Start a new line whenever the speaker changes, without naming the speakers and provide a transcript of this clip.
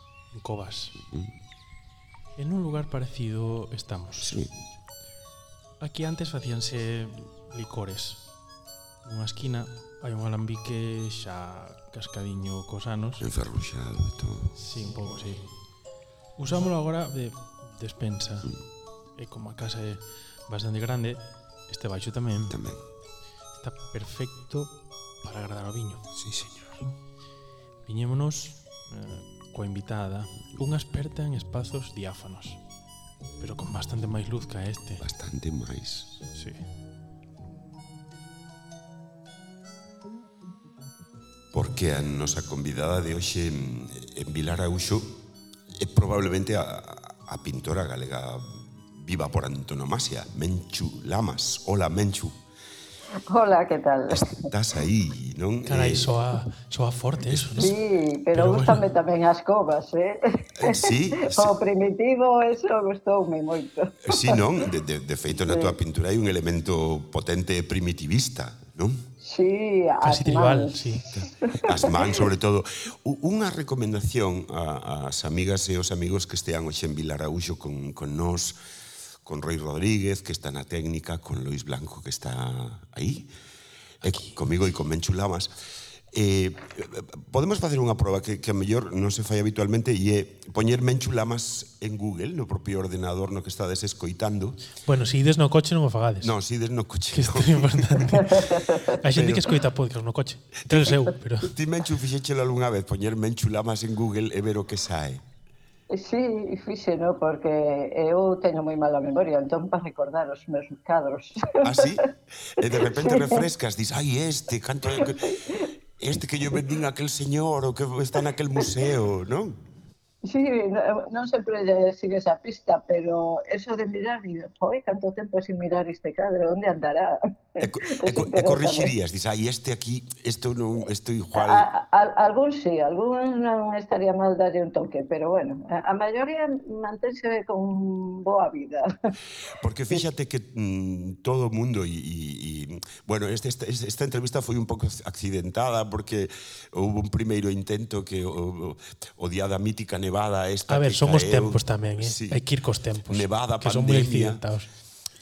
En covas. Mm-hmm. En un lugar parecido estamos.
Sí.
Aquí antes facíanse licores. Nunha esquina hai un alambique xa cascadiño cos anos.
Enferruxado e todo.
Sí, un pouco, sí. Usámoslo agora de despensa. Mm. E como a casa é bastante grande, este baixo tamén.
Tamén.
Está perfecto para agradar o viño.
Sí, señor.
Viñémonos eh, coa invitada unha experta en espazos diáfanos, pero con bastante máis luz que este.
Bastante máis.
Sí.
Porque a nosa convidada de hoxe en Vilar Auxo é probablemente a, a pintora galega viva por antonomasia, Menchu Lamas. Hola, Menchu. Menchu.
Hola, que tal?
Estás aí, non?
Carai,
eh,
soa, soa forte eso, non?
Sí,
pero,
pero gustame bueno. tamén as covas, eh?
eh sí, sí.
O primitivo, eso gustoume moito.
Eh, sí, non? De, de, de feito, na sí. tua pintura hai un elemento potente primitivista, non?
Sí,
Casi
as
tribal,
mans.
sí.
As mans, sobre todo. Unha recomendación ás amigas e os amigos que estean hoxe en Vilaraúxo con, con nós, con Roy Rodríguez, que está na técnica, con Luis Blanco, que está aí, eh, Aquí. e comigo e con Menchu Lamas. Eh, podemos facer unha proba que, que a mellor non se fai habitualmente e é poñer Menchu Lamas en Google, no propio ordenador no que estades escoitando.
Bueno, se si ides no coche non o fagades.
Non, se si ides no coche.
Que isto é importante. Hai xente pero... que escoita podcast no coche. Ten o seu, pero...
Ti Menchu fixéchelo algunha vez, poñer Menchu Lamas en Google e ver o que sae.
Sí, fíxeno porque eu teño moi mala memoria, entón para recordar os meus cadros.
Ah, sí? E de repente refrescas, dis, ai, este, canto... Este que yo vendín aquel señor o que está naquel museo, non?
Sí, non no sempre sigue esa pista, pero eso de mirar, digo, oi, canto tempo sin mirar este cadro, onde andará?
E, e, e corrixirías, dis, ai, este aquí, isto non, isto igual...
A, a, algún sí, algún non estaría mal darlle un toque, pero bueno, a, a maioría mantense con boa vida.
Porque fíxate que mm, todo o mundo e, e, bueno, este, esta, esta entrevista foi un pouco accidentada porque houve un primeiro intento que o, o día da mítica nevada esta
A ver, son
caeu, os
tempos tamén, eh?
Sí,
hai que ir cos tempos.
Nevada,
que pandemia... Son moi accidentados.